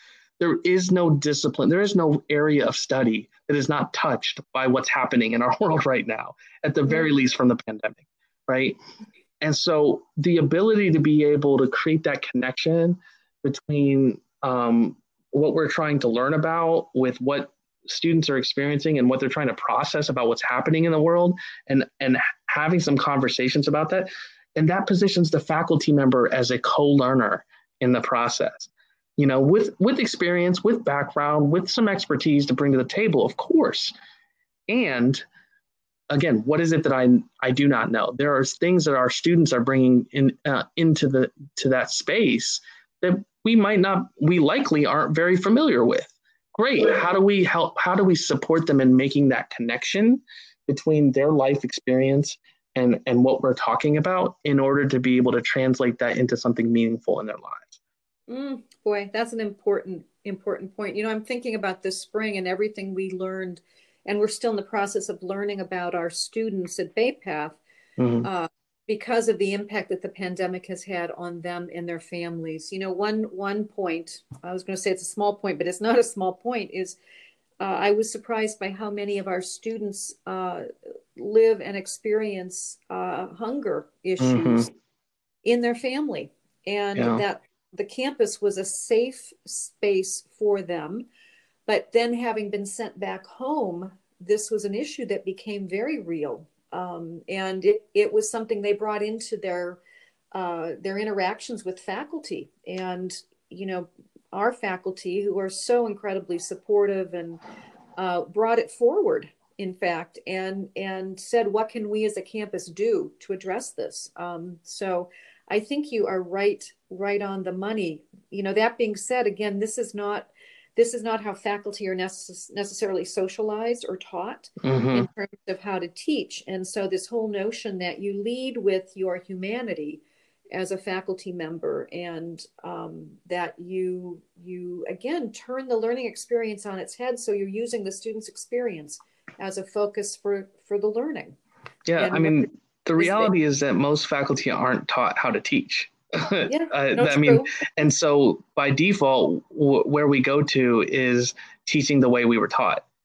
There is no discipline, there is no area of study that is not touched by what's happening in our world right now, at the very least from the pandemic, right? And so the ability to be able to create that connection between um, what we're trying to learn about with what students are experiencing and what they're trying to process about what's happening in the world and and having some conversations about that. And that positions the faculty member as a co-learner in the process. You know with with experience with background with some expertise to bring to the table of course. And again what is it that i i do not know? There are things that our students are bringing in uh, into the to that space that we might not we likely aren't very familiar with great. How do we help how do we support them in making that connection between their life experience and and what we're talking about in order to be able to translate that into something meaningful in their lives? Mm, boy that's an important important point. You know i'm thinking about this spring and everything we learned and we're still in the process of learning about our students at Bay Path mm-hmm. uh, because of the impact that the pandemic has had on them and their families. You know, one one point I was going to say it's a small point, but it's not a small point. Is uh, I was surprised by how many of our students uh, live and experience uh, hunger issues mm-hmm. in their family, and yeah. that the campus was a safe space for them. But then, having been sent back home, this was an issue that became very real um, and it, it was something they brought into their uh, their interactions with faculty. And you know our faculty who are so incredibly supportive and uh, brought it forward in fact and and said what can we as a campus do to address this? Um, so i think you are right right on the money. You know that being said again this is not this is not how faculty are necess- necessarily socialized or taught mm-hmm. in terms of how to teach. And so, this whole notion that you lead with your humanity as a faculty member and um, that you you again turn the learning experience on its head so you're using the student's experience as a focus for for the learning yeah and i mean the reality is that most faculty aren't taught how to teach yeah, uh, no, I mean, and so by default, w- where we go to is teaching the way we were taught.